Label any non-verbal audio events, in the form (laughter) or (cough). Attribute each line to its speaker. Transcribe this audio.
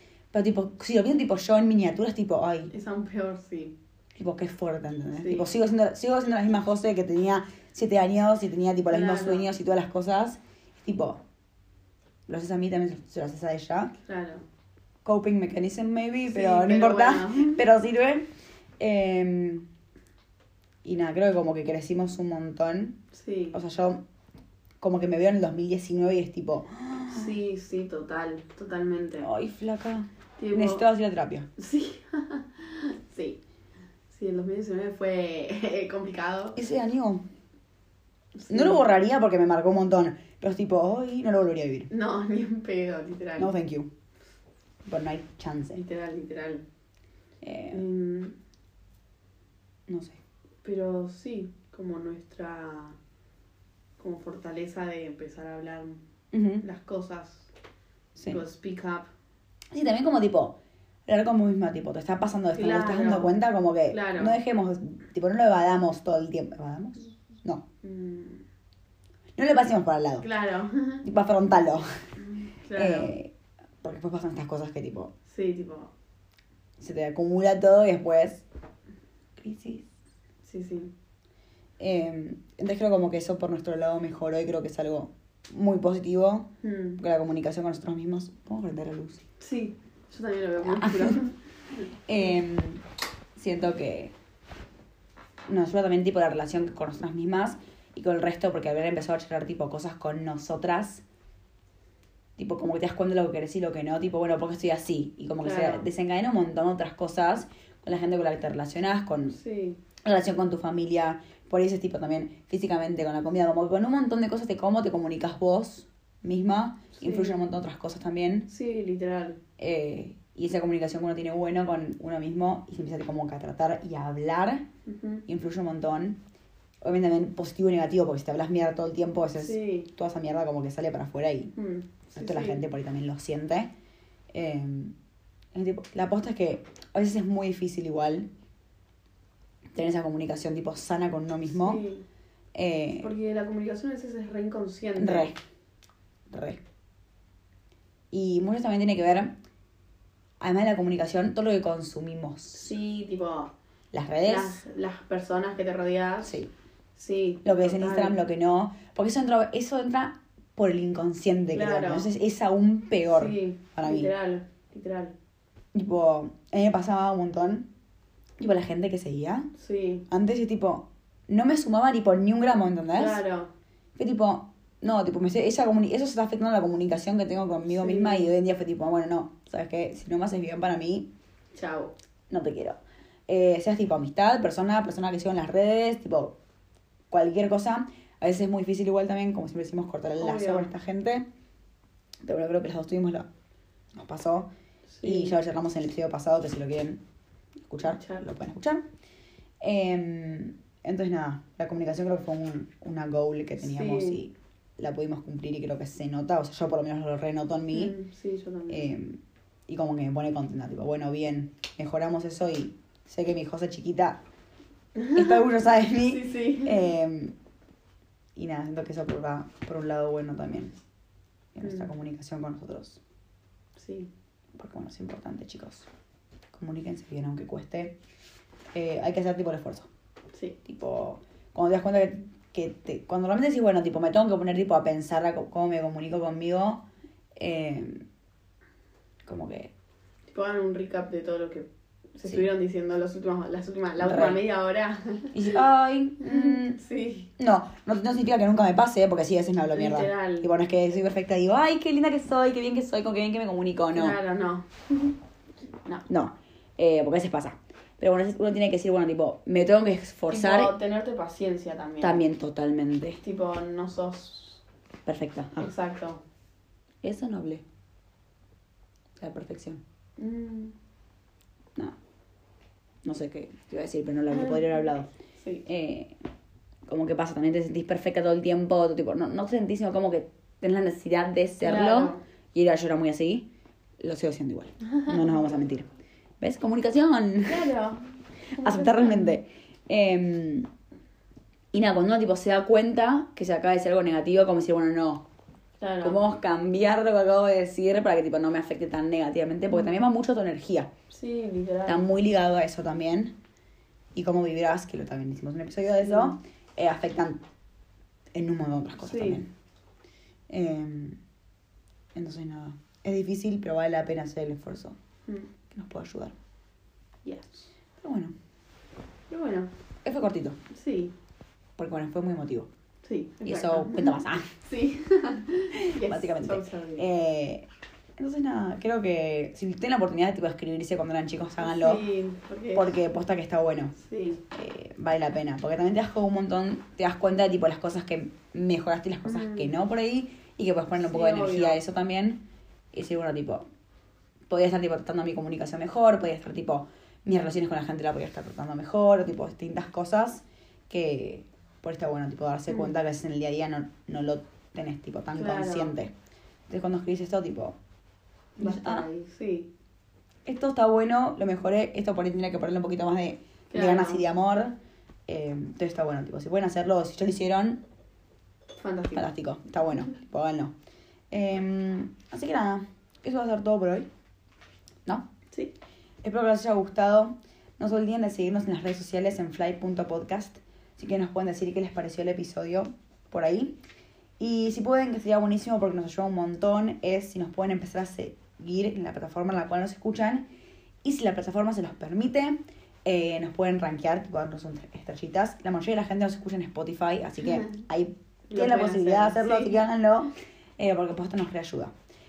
Speaker 1: Pero tipo, si lo pienso tipo yo en miniaturas, tipo, ay,
Speaker 2: Es aún peor, sí.
Speaker 1: tipo, qué fuerte, ¿entendés?
Speaker 2: Sí.
Speaker 1: Tipo, sigo siendo, sigo siendo la misma José que tenía siete años y tenía tipo los mismos
Speaker 2: Claro.
Speaker 1: sueños y todas las cosas. Tipo, lo haces a mí, también se lo haces a ella.
Speaker 2: Claro.
Speaker 1: Coping mechanism maybe,
Speaker 2: Sí,
Speaker 1: pero no
Speaker 2: pero
Speaker 1: importa,
Speaker 2: bueno. (laughs)
Speaker 1: pero sirve. Eh, y nada, creo que como que crecimos un montón.
Speaker 2: Sí.
Speaker 1: O sea, yo como que me veo en el 2019 y es tipo,
Speaker 2: Sí, sí, total. Totalmente.
Speaker 1: ay, flaca,
Speaker 2: Tipo-
Speaker 1: necesito ir a terapia.
Speaker 2: Sí. (laughs) sí. Sí, el 2019 fue (laughs) complicado.
Speaker 1: Ese año
Speaker 2: Sí.
Speaker 1: no lo borraría porque me marcó un montón, pero es tipo, ay, no lo volvería a vivir.
Speaker 2: No, (laughs) ni en pedo, literal.
Speaker 1: No, thank you. Pero no hay chance.
Speaker 2: Literal, literal.
Speaker 1: Eh,
Speaker 2: Mm,
Speaker 1: no sé.
Speaker 2: pero sí, como nuestra como fortaleza de empezar a hablar Las cosas,
Speaker 1: Sí.
Speaker 2: tipo speak up.
Speaker 1: Sí, también como tipo, hablar como misma, tipo, te está pasando esto, ¿no te estás dando cuenta? Como que
Speaker 2: Claro.
Speaker 1: no dejemos, tipo, no lo evadamos todo el tiempo. ¿Evadamos? No.
Speaker 2: Mm,
Speaker 1: No le pasemos por al lado.
Speaker 2: claro. (laughs)
Speaker 1: Tipo, afrontalo.
Speaker 2: claro.
Speaker 1: Eh, porque después pasan estas cosas que, tipo,
Speaker 2: sí, tipo,
Speaker 1: se te acumula todo y después. Crisis.
Speaker 2: sí, sí.
Speaker 1: Eh, entonces creo como que eso por nuestro lado mejoró y creo que es algo muy positivo.
Speaker 2: Mm,
Speaker 1: Porque la comunicación con nosotros mismos. Vamos a prender la luz.
Speaker 2: sí, yo también lo veo muy oscuro.
Speaker 1: Eh, siento que nos ayuda también tipo la relación con nosotras mismas y con el resto, porque haber empezado a charlar tipo cosas con nosotras, tipo como que te das cuenta de lo que querés y lo que no, tipo, bueno, porque estoy así, y como que
Speaker 2: Claro.
Speaker 1: se desencadena un montón de otras cosas con la gente con la que te relacionas, con
Speaker 2: Sí,
Speaker 1: relación con tu familia, por ese tipo también físicamente, con la comida, como que con un montón de cosas de cómo te comunicas vos misma,
Speaker 2: Sí.
Speaker 1: influye un montón de otras cosas también.
Speaker 2: sí, literal.
Speaker 1: Eh, y esa comunicación que uno tiene bueno con uno mismo y se empieza como a tratar y a hablar, influye un montón. Obviamente también positivo y negativo, porque si te hablas mierda todo el tiempo, a veces
Speaker 2: Sí.
Speaker 1: toda esa mierda como que sale para afuera y
Speaker 2: Mm, sí,
Speaker 1: esto la gente por ahí también lo siente. Eh, tipo- la aposta es que a veces es muy difícil igual tener esa comunicación tipo sana con uno mismo.
Speaker 2: Sí,
Speaker 1: Eh,
Speaker 2: porque la comunicación a veces es re inconsciente.
Speaker 1: Re. Re. Y mucho también tiene que ver, además de la comunicación, todo lo que consumimos.
Speaker 2: Sí, tipo,
Speaker 1: Las redes,
Speaker 2: las, las personas que te rodeas.
Speaker 1: sí.
Speaker 2: Sí.
Speaker 1: Lo que ves en
Speaker 2: total.
Speaker 1: Instagram, lo que no. Porque eso entra, eso entra por el inconsciente, creo.
Speaker 2: Claro.
Speaker 1: Entonces es aún peor
Speaker 2: Sí,
Speaker 1: para mí.
Speaker 2: literal, literal.
Speaker 1: Tipo, a mí me pasaba un montón. Tipo, la gente que seguía.
Speaker 2: Sí,
Speaker 1: Antes yo, tipo, no me sumaba ni por ni un gramo, ¿entendés?
Speaker 2: claro.
Speaker 1: Fue tipo, no, tipo, me, esa eso se está afectando la comunicación que tengo conmigo
Speaker 2: Sí.
Speaker 1: misma y hoy en día fue tipo, bueno, no, ¿sabes qué? Si no me haces bien para mí,
Speaker 2: Chao.
Speaker 1: no te quiero. Eh, seas tipo amistad, persona, persona que sigo en las redes, tipo, cualquier cosa. A veces es muy difícil igual también, como siempre decimos, cortar el lazo con esta gente. Pero bueno, creo que las dos tuvimos lo, nos pasó.
Speaker 2: Sí.
Speaker 1: Y ya lo charlamos en el episodio pasado, que si lo quieren escuchar, lo pueden escuchar. Eh, entonces nada, la comunicación creo que fue un, una goal que teníamos
Speaker 2: Sí.
Speaker 1: y la pudimos cumplir y creo que se nota, o sea, yo por lo menos lo renoto en mí.
Speaker 2: Mm, sí, yo también.
Speaker 1: Eh, y como que me pone contenta, tipo, bueno, bien, mejoramos eso y sé que mi José chiquita está orgullosa de (laughs) mí.
Speaker 2: sí, sí.
Speaker 1: Eh, y nada, siento que eso por, va- por un lado bueno también. En nuestra
Speaker 2: Mm.
Speaker 1: comunicación con nosotros.
Speaker 2: sí.
Speaker 1: Porque bueno, es importante, chicos. Comuníquense bien, aunque cueste. Eh, hay que hacer tipo el esfuerzo.
Speaker 2: Sí.
Speaker 1: Tipo, cuando te das cuenta que, que te- cuando realmente decís, bueno, tipo, me tengo que poner tipo a pensar a cómo me comunico conmigo, eh, como que
Speaker 2: Tipo, hagan un recap de todo lo que se
Speaker 1: Sí.
Speaker 2: estuvieron diciendo los últimos, las últimas, la
Speaker 1: Re.
Speaker 2: última media hora.
Speaker 1: Y dices, ay, mm, (laughs)
Speaker 2: sí.
Speaker 1: no, no, no significa que nunca me pase, porque sí, a veces me hablo mierda.
Speaker 2: Literal.
Speaker 1: Y bueno, es que soy perfecta digo, ay, qué linda que soy, qué bien que soy, con qué bien que me comunico. No,
Speaker 2: Claro, no. (laughs) no.
Speaker 1: no, eh, porque a veces pasa. Pero bueno, uno tiene que decir, bueno, tipo, me tengo que esforzar
Speaker 2: Tipo, tenerte paciencia también.
Speaker 1: también totalmente.
Speaker 2: Tipo, no sos.
Speaker 1: Perfecta. Ah,
Speaker 2: Exacto.
Speaker 1: eso no hablé. La perfección.
Speaker 2: Mm,
Speaker 1: No. No sé qué te iba a decir, pero no lo lo podría haber hablado.
Speaker 2: sí.
Speaker 1: Eh, como que pasa, también te sentís perfecta todo el tiempo, tipo, no, no te sentís, sino como que tenés la necesidad de serlo.
Speaker 2: Claro.
Speaker 1: Y era, yo era muy así, lo sigo siendo igual. No nos vamos a mentir. ¿Ves? Comunicación.
Speaker 2: Claro. (laughs)
Speaker 1: Aceptar realmente. Eh, y nada, cuando uno tipo se da cuenta que se acaba de decir algo negativo, como decir, bueno, no,
Speaker 2: Claro.
Speaker 1: ¿cómo cambiar lo que acabo de decir para que tipo no me afecte tan negativamente? Porque también va mucho tu energía.
Speaker 2: Sí, literal.
Speaker 1: Está muy ligado a eso también. Y cómo vivirás, que lo también hicimos un episodio de eso, eh, afectan en un montón de otras cosas
Speaker 2: Sí.
Speaker 1: también. Eh, entonces nada, es difícil, pero vale la pena hacer el esfuerzo
Speaker 2: Mm.
Speaker 1: Que nos puede ayudar.
Speaker 2: Yes.
Speaker 1: Pero bueno,
Speaker 2: Y bueno,
Speaker 1: eh, fue cortito,
Speaker 2: sí.
Speaker 1: porque bueno, fue muy emotivo.
Speaker 2: Sí.
Speaker 1: Y eso cuenta más. Ah, (laughs)
Speaker 2: Sí. (laughs) Yes,
Speaker 1: básicamente. Eh, entonces nada, creo que si tienen la oportunidad de tipo, escribirse cuando eran chicos, háganlo.
Speaker 2: Sí, porque.
Speaker 1: Porque posta que está bueno.
Speaker 2: Sí.
Speaker 1: eh, vale la pena. Porque también te das como un montón, te das cuenta de tipo las cosas que mejoraste y las cosas
Speaker 2: Mm.
Speaker 1: que no por ahí. Y que puedes ponerle un
Speaker 2: Sí,
Speaker 1: poco de energía a eso también. Y decir, bueno, tipo, podía estar tipo tratando mi comunicación mejor, podía estar tipo, mis relaciones con la gente la podía estar tratando mejor, o tipo distintas cosas que por está bueno, tipo, darse
Speaker 2: Mm.
Speaker 1: cuenta que a veces en el día a día no, no lo tenés tipo tan
Speaker 2: Claro.
Speaker 1: consciente. Entonces cuando escribís esto, tipo, ah,
Speaker 2: ahí, sí.
Speaker 1: esto está bueno, lo mejoré, esto por ahí tendría que ponerle un poquito más de, ganas y de amor. Eh, entonces está bueno, tipo, si pueden hacerlo, si ya lo hicieron,
Speaker 2: Fantástico.
Speaker 1: fantástico, está bueno, tipo, háganlo. Eh, así que nada, eso va a ser todo por hoy. ¿No?
Speaker 2: Sí.
Speaker 1: Espero que les haya gustado. No se olviden de seguirnos en las redes sociales en fly.podcast. Así que nos pueden decir qué les pareció el episodio por ahí. Y si pueden, que sería buenísimo porque nos ayuda un montón, es si nos pueden empezar a seguir en la plataforma en la cual nos escuchan. Y si la plataforma se los permite, eh, nos pueden rankear, tipo darnos estrellitas. La mayoría de la gente nos escucha en Spotify, así que ahí tienen la posibilidad de
Speaker 2: hacer,
Speaker 1: hacerlo,
Speaker 2: sí.
Speaker 1: así que háganlo. eh, porque posta nos reayuda.